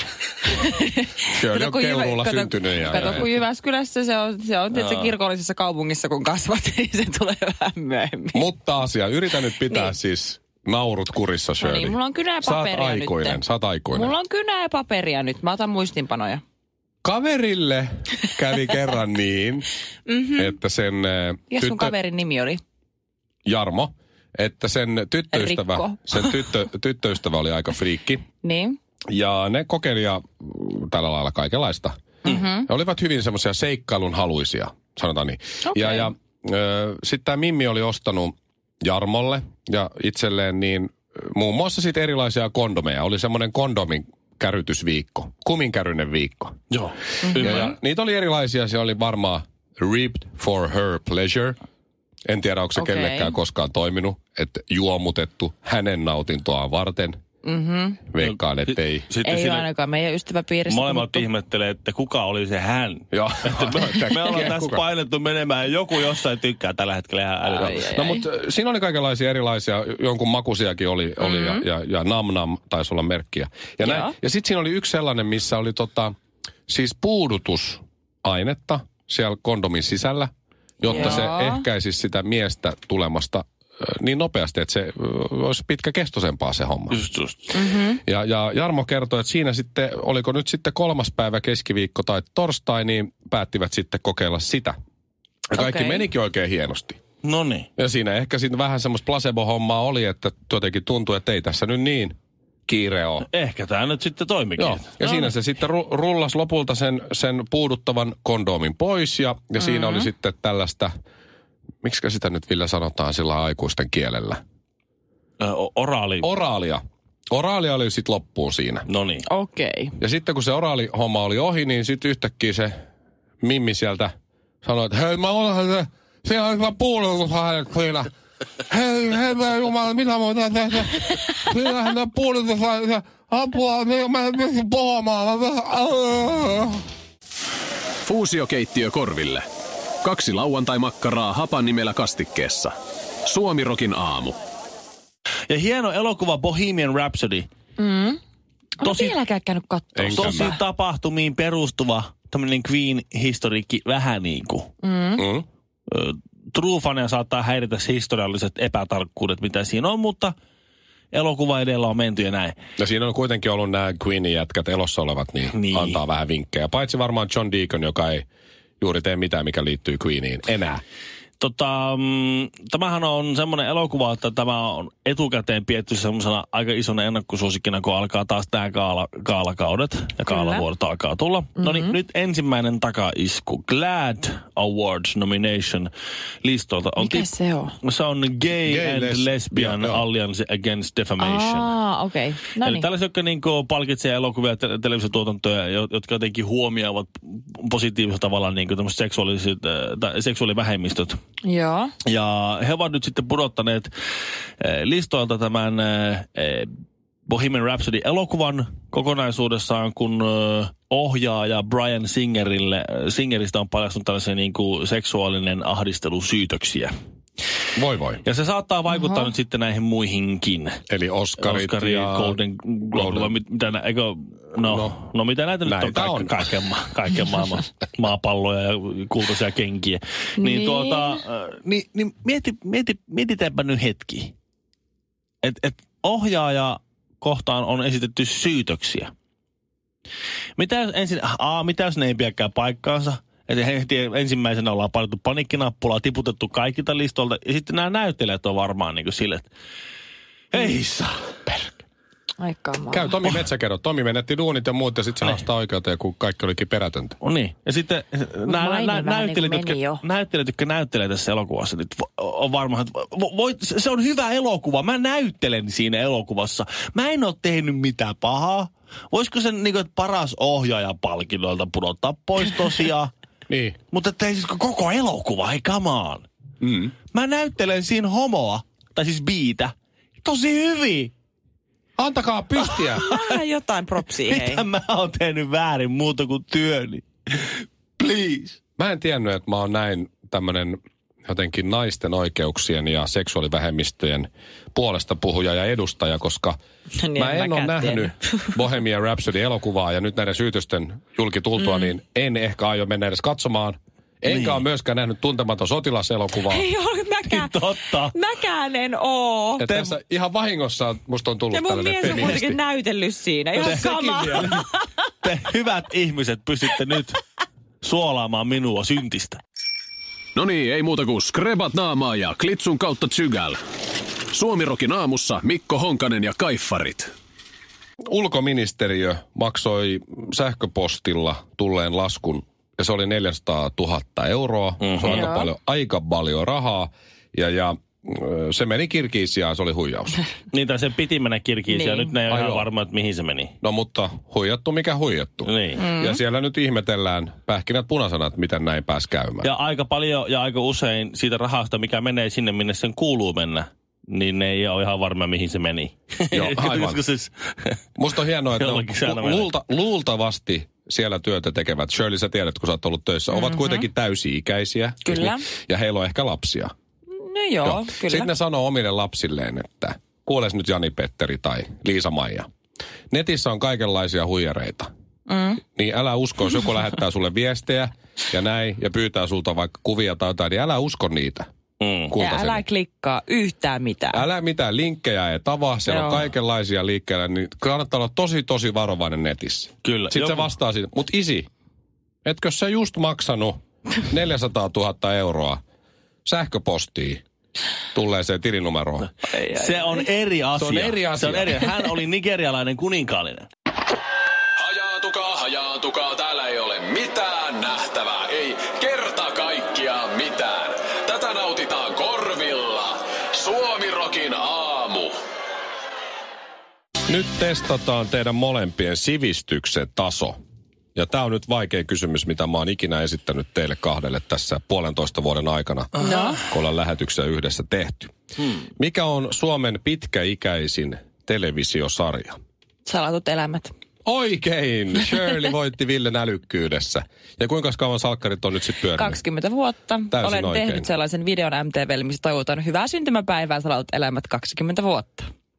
Shirley on Kato, kun Jyvä- keuruulla kato- syntynyt. Ja, Kato, kun Jyväskylässä se on, se on tietysti kirkollisessa kaupungissa, kun kasvat, niin se tulee vähän myöhemmin. Mutta asia, yritä nyt pitää niin. siis naurut kurissa, No Shirley. niin, mulla on kynää ja Sä oot paperia aikuinen, nyt. sä oot aikuinen. Mulla on kynää ja paperia nyt. Mä otan muistinpanoja. Kaverille kävi kerran niin, mm-hmm. että sen eh, Mhm. Ja sun tyttö, kaverin nimi oli? Jarmo, että sen tyttöystävä, Rikko. sen tyttö, tyttöystävä oli aika friikki. Niin. Ja ne kokeili ja mm, tällä lailla kaikenlaista. Mm-hmm. Ne olivat hyvin semmoisia seikkailun haluisia, sanotaan niin. Okei. Ja, ja sitten tämä Mimmi oli ostanut Jarmolle ja itselleen niin ö, muun muassa sit erilaisia kondomeja. Oli semmoinen kondomin kärytysviikko, kuminkäryinen viikko. Joo. Ja, ja niitä oli erilaisia, siellä oli varmaan Ripped for her pleasure. En tiedä, onko se Okei. okay. kellekään koskaan toiminut, että juomutettu hänen nautintoaan varten. Mm-hmm. Veikkaan, No, ettei. Sitten Ei siinä ole ainakaan meidän ystäväpiirissä. molemmat mutta- ihmettelee, että kuka oli se hän. Joo. Me ollaan tässä Kuka? painettu menemään. Joku jossain tykkää tällä hetkellä ihan älytön. Ai, ai, No ai. mutta siinä oli kaikenlaisia erilaisia, jonkun makusiakin oli, oli mm-hmm. ja, ja, ja Nam Nam taisi olla merkkiä. Ja, Joo. näin- ja sitten siinä oli yksi sellainen, missä oli tota, siis puudutusainetta siellä kondomin sisällä, jotta Joo. Joo. se ehkäisi sitä miestä tulemasta ö, niin nopeasti, että se ö, olisi pitkäkestoisempaa se homma. Just, just. Ja, ja Jarmo kertoi, että siinä sitten, oliko nyt sitten kolmas päivä keskiviikko tai torstai, niin päättivät sitten kokeilla sitä. Ja kaikki Okei. okay. menikin oikein hienosti. No niin. Ja siinä ehkä sitten vähän semmoista placebo-hommaa oli, että jotenkin tuntui, että ei tässä nyt niin kiire ole. Ehkä tämä nyt sitten toimikin. Joo, ja no. siinä se sitten ru- rullasi lopulta sen, sen puuduttavan kondomin pois ja, ja mm-hmm. siinä oli sitten tällaista, miksi sitä nyt vielä sanotaan sillä aikuisten kielellä? Ö, o- Oraali. Oraalia. Oraalia oli sitten loppuun siinä. No niin. Okei. Okay. Ja sitten kun se oraalihomma oli ohi, niin sitten yhtäkkiä se Mimmi sieltä sanoi, että hei mä olen se, siellä on hyvä puudutus hänet siinä. Hei, hei mä jumala, mitä mä voin tehdä? Siinä on se puudutus, se apua, niin mä en pysty puhumaan. Mä- mä- Fuusiokeittiö korville. Kaksi lauantai-makkaraa hapan nimellä kastikkeessa. Suomirokin aamu. Ja hieno elokuva Bohemian Rhapsody. Tosi... Tosi- vieläkään käynyt Enkä katsoa. Tosi tapahtumiin perustuva tämmöinen Queen-historiikki vähän niin kuin. Mm. Truufanen saattaa häiritä se historialliset epätarkkuudet, mitä siinä on, mutta elokuva edellä on menty ja näin. No siinä on kuitenkin ollut nämä Queenin jätkät elossa olevat, niin, Niin. niin, antaa vähän vinkkejä. Paitsi varmaan John Deacon, joka ei juuri tee mitään, mikä liittyy Queeniin enää. Tota, mm, tämähän on semmoinen elokuva, että tämä on etukäteen pietty semmoisena aika isona ennakkosuosikkina, kun alkaa taas nämä kaala, kaalakaudet ja kaalavuodet alkaa tulla. Mm-hmm. No niin, nyt ensimmäinen takaisku. Glad Awards nomination listolta. On Mikä se on? Se on Gay, Gay and les- Lesbian joo, joo. Alliance Against Defamation. Aa, okei. Okay. No Eli niin. tällaiset, jotka niin palkitsee elokuvia ja te- televisiotuotantoja, jo- jotka jotenkin huomioivat positiivisella tavalla niin tämmöiset seksuaaliset, äh, tai seksuaalivähemmistöt. Joo. Ja he ovat nyt sitten pudottaneet äh, listoilta tämän äh, äh, Bohemian Rhapsody-elokuvan kokonaisuudessaan, kun äh, ohjaaja Brian Singerille, äh, Singeristä on paljastunut tällaisia niin kuin seksuaalinen ahdistelusyytöksiä. Voi voi. Ja se saattaa vaikuttaa Aha. nyt sitten näihin muihinkin. Eli Oscarit, Oscari, ja... Golden Globe, Golden- vai mit, mitä nä, eikö, no, no, No. no, mitä näitä nyt on, Näitä kaik, on. Kaiken, ma, kaiken maailman maapalloja ja kultaisia kenkiä. Niin, Niin. niin. tuota, äh, niin, niin mieti, mieti, mietitäänpä nyt hetki. Et, et ohjaaja kohtaan on esitetty syytöksiä. Mitä jos ensin, a, mitä jos ne ei pidäkään paikkaansa? Eli heti ensimmäisenä ollaan painettu panikkinappulaa, tiputettu kaikilta listolta. Ja sitten nämä näyttelijät on varmaan niin kuin sille, että ei saa. Ai kamaa. Käy Tomi Metsäkerro. Tomi menetti duunit ja muut ja sitten se haastaa oikeuteen, kun kaikki olikin perätöntä. No niin. Ja sitten nämä maine nä, vähän näyttelijät, niinku jotka, meni jo. näyttelijät, jotka näyttelee tässä elokuvassa, niin vo- on varmaan, että vo- voi, se se on hyvä elokuva. Mä näyttelen siinä elokuvassa. Mä en ole tehnyt mitään pahaa. Voisiko sen niin kuin, että paras ohjaaja palkinnoilta pudottaa pois tosiaan? Niin. Mutta ettei siis koko elokuva, ei kamaan. Mm. Mä näyttelen siinä homoa, tai siis biitä, tosi hyvin. Antakaa pystiä. Vähän jotain propsia, hei. Mitä mä oon tehnyt väärin muuta kuin työni? Please. Mä en tiennyt, että mä oon näin tämmönen jotenkin naisten oikeuksien ja seksuaalivähemmistöjen puolesta puhuja ja edustaja, koska Niin, mä en en ole mäkään nähnyt Bohemian Rhapsody-elokuvaa ja nyt näiden syytösten julkitultua, mm. niin en ehkä aio mennä edes katsomaan. Enkä niin. ole myöskään nähnyt tuntematon sotilaselokuvaa. Ei ole mäkään. Totta. Mäkään en oo. Ja tässä ihan vahingossa on- musta on tullut Ja mun tällainen mies on feministi. kuitenkin näytellyt siinä. Ihan sama. Te hyvät ihmiset pystytte nyt suolaamaan minua syntistä. No niin, ei muuta kuin skrebat naamaa ja klitsun kautta tsygäl. Suomirokin aamussa Mikko Honkanen ja Kaiffarit. Ulkoministeriö maksoi sähköpostilla tulleen laskun, ja se oli 400 000 euroa. Mm-hmm. Se on aika Joo. paljon, aika paljon rahaa, ja, ja ö, se meni kirkiisiaan, se oli huijaus. Niin, tai sen piti mennä kirkiin ja Niin. nyt ne ei ole Ai ihan joo. varma, että mihin se meni. No mutta huijattu mikä huijattu. Niin. Mm-hmm. Ja siellä nyt ihmetellään pähkinät punaisena, että miten näin pääsi käymään. Ja aika paljon ja aika usein siitä rahasta, mikä menee sinne, minne sen kuuluu mennä, niin ne ei ole ihan varma, mihin se meni. Joo, aivan. Joskus siis, Musta on hienoa, että Jollakin on- säännöllä. lu- luulta, luultavasti siellä työtä tekevät, Shirley sä tiedät, kun sä oot ollut töissä, Mm-hmm. ovat kuitenkin täysi-ikäisiä. eiks Kyllä. Niin, ja heillä on ehkä lapsia. No joo, Joo. kyllä. Sitten ne sanoo omille lapsilleen, että kuules nyt Jani-Petteri tai Liisa-Maija. Netissä on kaikenlaisia huijareita. Mm. Niin älä usko, jos joku lähettää sulle viestejä ja näin ja pyytää sulta vaikka kuvia tai jotain, niin älä usko niitä. mm. ja Kultaseni. älä klikkaa yhtään mitään. Älä mitään linkkejä ei tavaa, siellä on Joo. kaikenlaisia liikkeellä, niin kannattaa olla tosi tosi varovainen netissä. Kyllä. Sitten se Joku- vastaa siinä, mutta isi, etkö sä just maksanut 400 000 euroa sähköpostiin tulleeseen tilinumeroon? Se on eri asia. on eri Se on asia. eri. Hän oli nigerialainen kuninkaallinen. Hajaantukaa, hajaantukaa, täällä ei ole mitään nähtävää, ei kerta kaikkiaan mitään. Tätä nautitaan korvilla. Suomirokin aamu. Nyt testataan teidän molempien sivistyksen taso. Ja tämä on nyt vaikea kysymys, mitä mä oon ikinä esittänyt teille kahdelle tässä puolentoista vuoden aikana, no. kun ollaan lähetyksiä yhdessä tehty. Hmm. Mikä on Suomen pitkäikäisin televisiosarja? Salatut elämät. Oikein! Shirley voitti Villen älykkyydessä. Ja kuinka kauan salkkarit on nyt sitten pyörinyt? 20 vuotta. Täysin Olen oikein. tehnyt sellaisen videon MTVlle, missä toivotan hyvää syntymäpäivää, salatut elämät 20 vuotta.